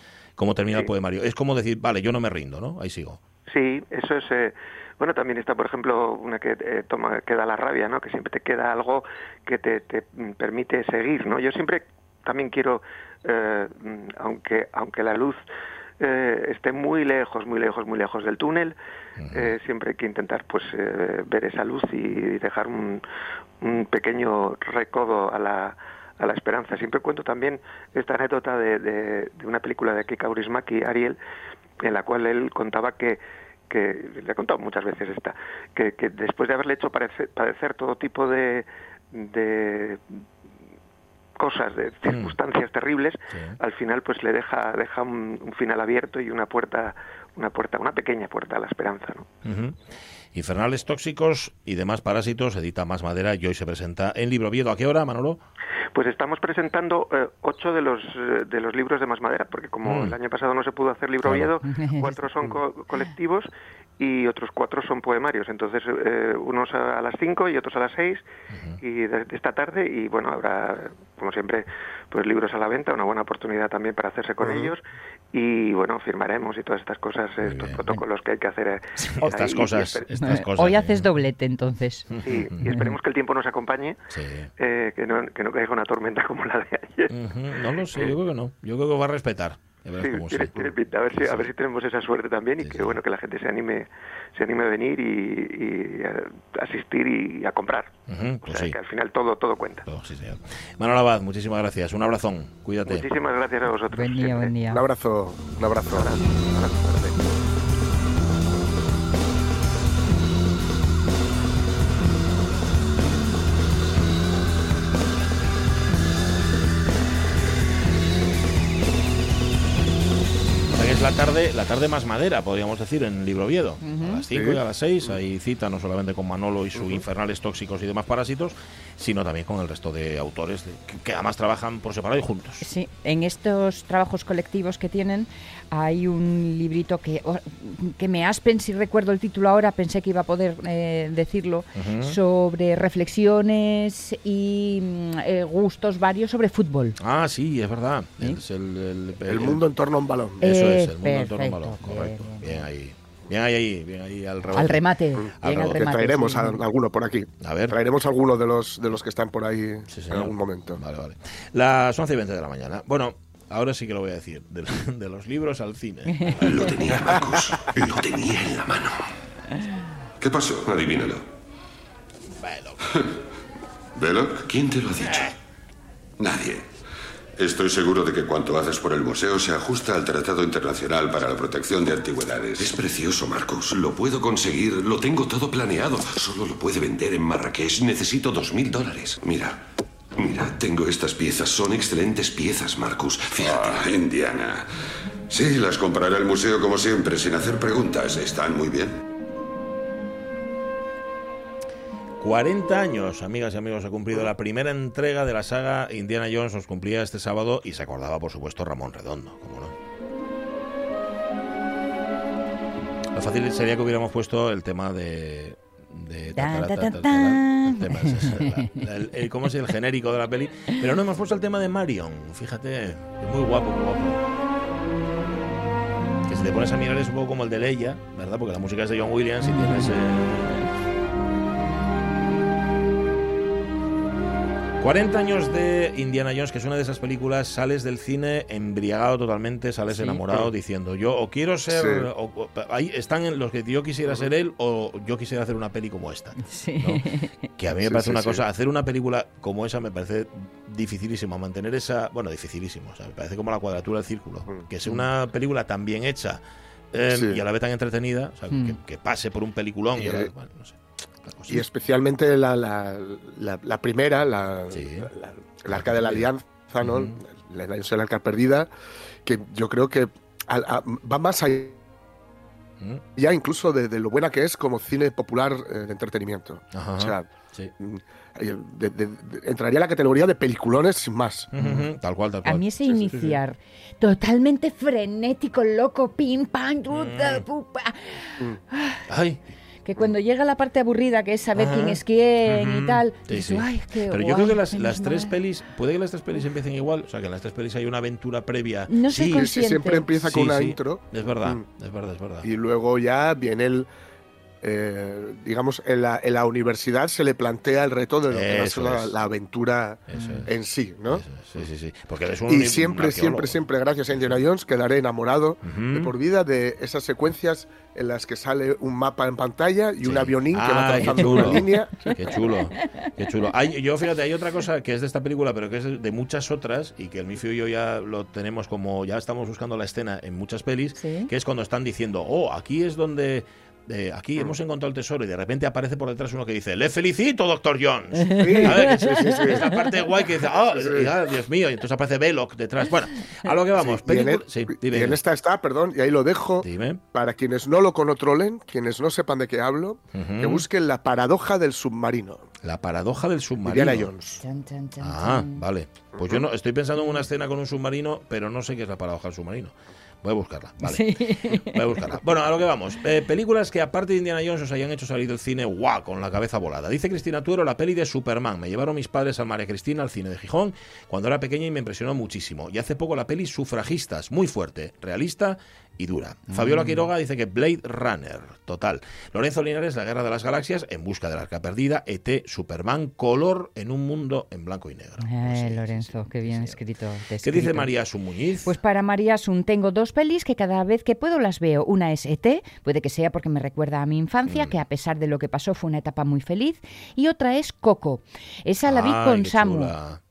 como termina el poemario. Es como decir, vale, yo no me rindo, ¿no? Ahí sigo. Sí, eso es. Eh, bueno, también está, por ejemplo, una que eh, toma, queda la rabia, ¿no? Que siempre te queda algo que te, te permite seguir, ¿no? Yo siempre también quiero, eh, aunque aunque la luz eh, esté muy lejos, muy lejos, muy lejos del túnel, eh, siempre hay que intentar pues eh, ver esa luz y dejar un, un pequeño recodo a la, a la esperanza. Siempre cuento también esta anécdota de, de, una película de Kika Urismaki, Ariel, en la cual él contaba que que le he contado muchas veces esta, que, que después de haberle hecho padecer, padecer todo tipo de, de cosas, de mm. circunstancias terribles, al final pues le deja, deja un, final abierto y una puerta, una puerta, una pequeña puerta a la esperanza. ¿no? Infernales tóxicos y demás parásitos, edita Más Madera y hoy se presenta en Libro Viedo. ¿A qué hora, Manolo? Pues estamos presentando eh, ocho de los, eh, de los libros de Más Madera, porque como mm. el año pasado no se pudo hacer Libro Viedo, cuatro son colectivos y otros cuatro son poemarios. Entonces, eh, unos a las cinco y otros a las seis y de, esta tarde. Y bueno, habrá, como siempre, pues libros a la venta, una buena oportunidad también para hacerse con ellos. Y bueno, firmaremos y todas estas cosas, estos protocolos que hay que hacer. Eh, estas, cosas, Hoy haces doblete, entonces. Sí, y esperemos que el tiempo nos acompañe, eh, que, no, que no caiga una tormenta como la de ayer. No lo sé, yo creo que no. Yo creo que va a respetar. Sí, tiene, pinta. A ver, si, a ver si tenemos esa suerte también y que bueno que la gente se anime se anime a venir y, a asistir y a comprar. Pues que al final todo todo cuenta. sí, señor. Manuel Abad, muchísimas gracias. Un abrazón. Cuídate. Muchísimas gracias a vosotros. Buen día, buen día. Un abrazo. Un abrazo. Un abrazo. la tarde, la tarde más madera, podríamos decir, en Libro Viedo. A las 5 y a las 6 hay cita no solamente con Manolo y sus infernales tóxicos y demás parásitos, sino también con el resto de autores que, además trabajan por separado y juntos. Sí, en estos trabajos colectivos que tienen hay un librito que, que me aspen, si recuerdo el título ahora, pensé que iba a poder eh, decirlo, sobre reflexiones y mm, eh, gustos varios sobre fútbol. Ah, sí, es verdad. el, mundo en torno a un balón. Eso es, el mundo en torno a un balón, correcto. Bien ahí. Bien ahí, bien ahí al remate. Al remate. Mm. traeremos alguno por aquí. A ver. Traeremos alguno de los, de los que están por ahí en algún momento. Vale, vale. Las 11 y 20 de la mañana. Bueno, ahora sí que lo voy a decir. De, los libros al cine. Lo tenía, Marcos. Lo tenía en la mano. ¿Qué pasó? Adivínalo. Veloc. ¿Veloc? ¿Quién te lo ha dicho? Nadie. Estoy seguro de que cuanto haces por el museo se ajusta al Tratado Internacional para la Protección de Antigüedades. Es precioso, Marcos. Lo puedo conseguir. Lo tengo todo planeado. Solo lo puede vender en Marrakech. Necesito dos mil dólares. Mira. Mira, tengo estas piezas. Son excelentes piezas, Marcus. Fíjate. Ah, Indiana. Sí, las compraré al museo como siempre, sin hacer preguntas. Están muy bien. 40 años, amigas y amigos, ha cumplido la primera entrega de la saga Indiana Jones, os cumplía este sábado y se acordaba, por supuesto, Ramón Redondo, ¿cómo no? Lo fácil sería que hubiéramos puesto el tema de... ¿Cómo es el genérico de la peli? Pero no hemos puesto el tema de Marion, fíjate, es muy guapo, muy guapo. Que si te pones a mirar es un poco como el de Leia, ¿verdad? Porque la música es de John Williams y tienes... 40 años de Indiana Jones, que es una de esas películas, sales del cine embriagado totalmente, sales enamorado diciendo yo o quiero ser, ahí están los que yo quisiera ser él o yo quisiera hacer una peli como esta. Que a mí me parece una cosa, hacer una película como esa me parece dificilísimo, mantener esa, bueno, dificilísimo, o sea, me parece como la cuadratura del círculo, que sea una película tan bien hecha em, y a la vez tan entretenida, que, pase por un peliculón y, no sé. Y especialmente la, la, la, primera, la, la, Arca de la Alianza, ¿no? La, la Arca Perdida, que yo creo que va más allá ya incluso de, lo buena que es como cine popular eh, de entretenimiento. o sea, mm, eh, entraría en la categoría de peliculones sin más. Tal cual, tal cual. A mí ese iniciar totalmente frenético, loco, pim, pam, mm. Ay que cuando llega la parte aburrida, que es saber quién es quién y tal, Ay, Pero yo creo que las, las tres pelis, puede que las tres pelis empiecen igual, o sea, que en las tres pelis hay una aventura previa. No sí, siempre empieza con una intro. Es verdad, mm. es verdad, es verdad. Y luego ya viene el eh, digamos, en la, en la, universidad se le plantea el reto de lo que es la, aventura en sí, ¿no? Sí, sí, sí. Porque y siempre, siempre, siempre, gracias a Indiana Jones, quedaré enamorado de por vida de esas secuencias en las que sale un mapa en pantalla y un avionín que va trazando una línea. Qué chulo, qué chulo. Hay, yo, fíjate, hay otra cosa que es de esta película, pero que es de muchas otras, y que el Mifio y yo ya lo tenemos como, ya estamos buscando la escena en muchas pelis, que es cuando están diciendo, oh, aquí es donde aquí hemos encontrado el tesoro y de repente aparece por detrás uno que dice, le felicito, doctor Jones. Es la parte guay que dice, oh, Dios mío, y entonces aparece Belloc detrás. Bueno, a lo que vamos. y, en, esta está, perdón, y ahí lo dejo, para quienes no lo controlen, quienes no sepan de qué hablo, que busquen la paradoja del submarino. La paradoja del submarino. Indiana Jones. ah, vale. Pues yo no estoy pensando en una escena con un submarino, pero no sé qué es la paradoja del submarino. Voy a buscarla, vale. Voy a buscarla. Bueno, a lo que vamos. Eh, películas que aparte de Indiana Jones os hayan hecho salir del cine, guau, con la cabeza volada. Dice Cristina Tuero, la peli de Superman. Me llevaron mis padres al María Cristina al cine de Gijón cuando era pequeña y me impresionó muchísimo. Y hace poco la peli Sufragistas, muy fuerte, realista y dura. Fabiola mm. Quiroga dice que Blade Runner, total. Lorenzo Linares, La Guerra de las Galaxias, En Busca de la Arca Perdida, ET, Superman, Color en un mundo en blanco y negro. Eh, Lorenzo, qué bien escrito, ¿Qué dice María Sumuñiz? Pues para María Sun tengo dos pelis que cada vez que puedo las veo. Una es ET, puede que sea porque me recuerda a mi infancia, mm. que a pesar de lo que pasó fue una etapa muy feliz. Y otra es Coco. Esa la vi con Samu.